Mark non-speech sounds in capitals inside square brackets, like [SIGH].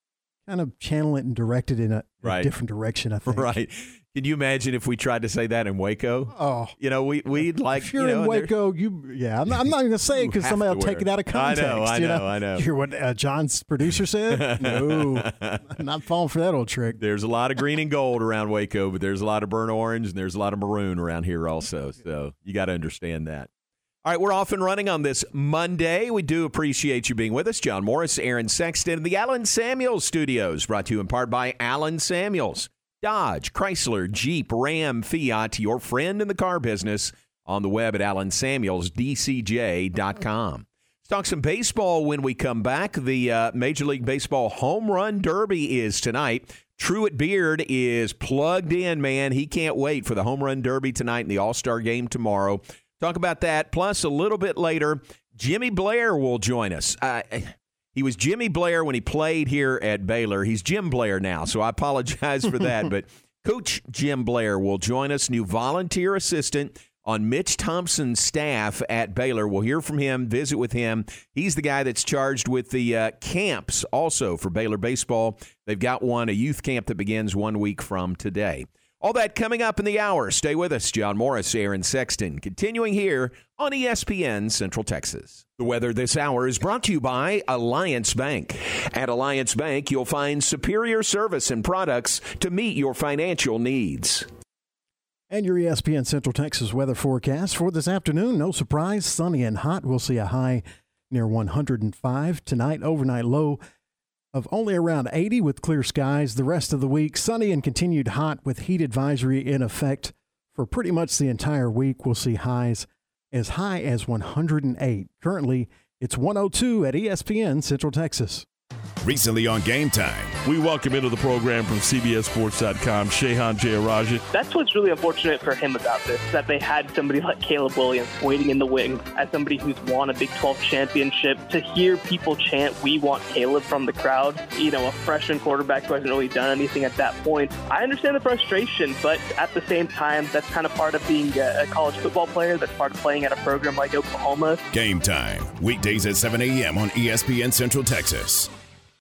kind of channel it and direct it in a, a different direction. I [LAUGHS] think. right. Can you imagine if we tried to say that in Waco? Oh, You know, we we'd like if you're you know, in Waco, you yeah. I'm not, I'm not going to say it because somebody will take it out of it. I know, context. I you know, I know. You hear what uh, John's producer said? [LAUGHS] no, I'm not falling for that old trick. There's a lot of green and gold around Waco, but there's a lot of burnt orange and there's a lot of maroon around here also. So you got to understand that. All right, we're off and running on this Monday. We do appreciate you being with us. John Morris, Aaron Sexton, the Allen Samuels Studios, brought to you in part by Allen Samuels. Dodge, Chrysler, Jeep, Ram, Fiat, your friend in the car business on the web at allensamuelsdcj.com. Let's talk some baseball when we come back. The uh, Major League Baseball Home Run Derby is tonight. Truett Beard is plugged in, man. He can't wait for the Home Run Derby tonight and the All Star game tomorrow. Talk about that. Plus, a little bit later, Jimmy Blair will join us. Uh, he was Jimmy Blair when he played here at Baylor. He's Jim Blair now, so I apologize for that. [LAUGHS] but Coach Jim Blair will join us, new volunteer assistant on Mitch Thompson's staff at Baylor. We'll hear from him, visit with him. He's the guy that's charged with the uh, camps also for Baylor baseball. They've got one, a youth camp that begins one week from today. All that coming up in the hour. Stay with us. John Morris, Aaron Sexton, continuing here on ESPN Central Texas. The weather this hour is brought to you by Alliance Bank. At Alliance Bank, you'll find superior service and products to meet your financial needs. And your ESPN Central Texas weather forecast for this afternoon. No surprise, sunny and hot. We'll see a high near 105 tonight. Overnight low of only around 80 with clear skies. The rest of the week, sunny and continued hot with heat advisory in effect for pretty much the entire week. We'll see highs as high as 108. Currently, it's 102 at ESPN Central Texas. Recently on Game Time, We welcome into the program from CBSSports.com, Shehan Jeyarajah. That's what's really unfortunate for him about this, that they had somebody like Caleb Williams waiting in the wings as somebody who's won a Big 12 championship. To hear people chant, we want Caleb from the crowd, you know, a freshman quarterback who hasn't really done anything at that point. I understand the frustration, but at the same time, that's kind of part of being a a college football player. That's part of playing at a program like Oklahoma. Game Time, weekdays at 7 a.m. on ESPN Central Texas.